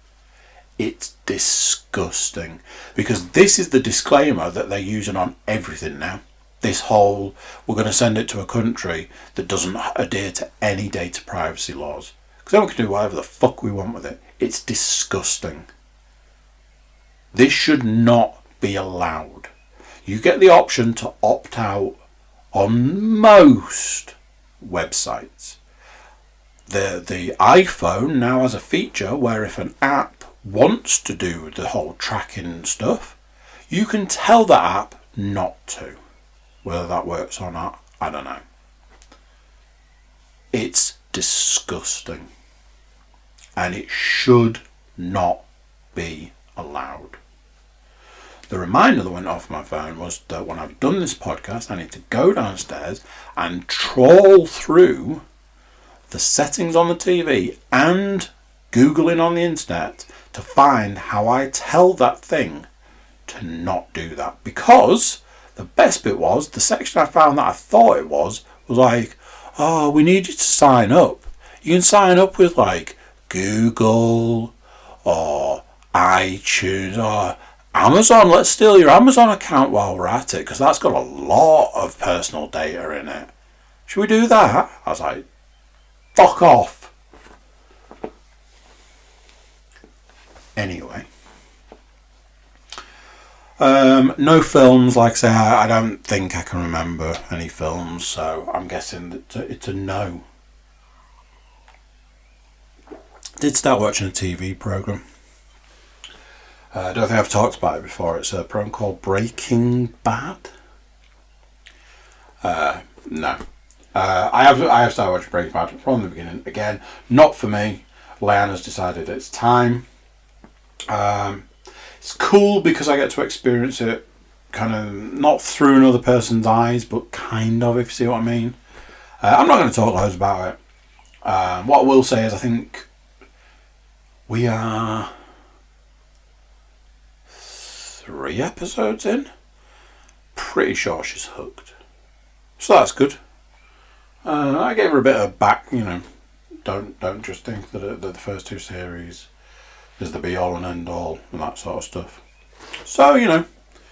It's disgusting because this is the disclaimer that they're using on everything now. This whole we're going to send it to a country that doesn't adhere to any data privacy laws because then we can do whatever the fuck we want with it. It's disgusting. This should not be allowed. You get the option to opt out on most websites. The the iPhone now has a feature where if an app wants to do the whole tracking stuff, you can tell the app not to. Whether that works or not, I don't know. It's disgusting. And it should not be allowed. The reminder that went off my phone was that when I've done this podcast, I need to go downstairs and trawl through the settings on the TV and Googling on the internet to find how I tell that thing to not do that. Because the best bit was the section I found that I thought it was was like, oh, we need you to sign up. You can sign up with like Google or iTunes or Amazon. Let's steal your Amazon account while we're at it because that's got a lot of personal data in it. Should we do that? I was like, fuck off. Anyway. Um, no films, like I say, I, I, don't think I can remember any films, so I'm guessing that it's a no. Did start watching a TV program. Uh, I don't think I've talked about it before. It's a program called Breaking Bad. Uh, no, uh, I have I have started watching Breaking Bad from the beginning. Again, not for me. Leanna's decided it's time. Um, it's cool because I get to experience it kind of not through another person's eyes, but kind of, if you see what I mean. Uh, I'm not going to talk loads about it. Um, what I will say is, I think we are three episodes in. Pretty sure she's hooked. So that's good. Uh, I gave her a bit of back, you know. Don't don't just think that that the first two series is the be all and end all and that sort of stuff. So, you know,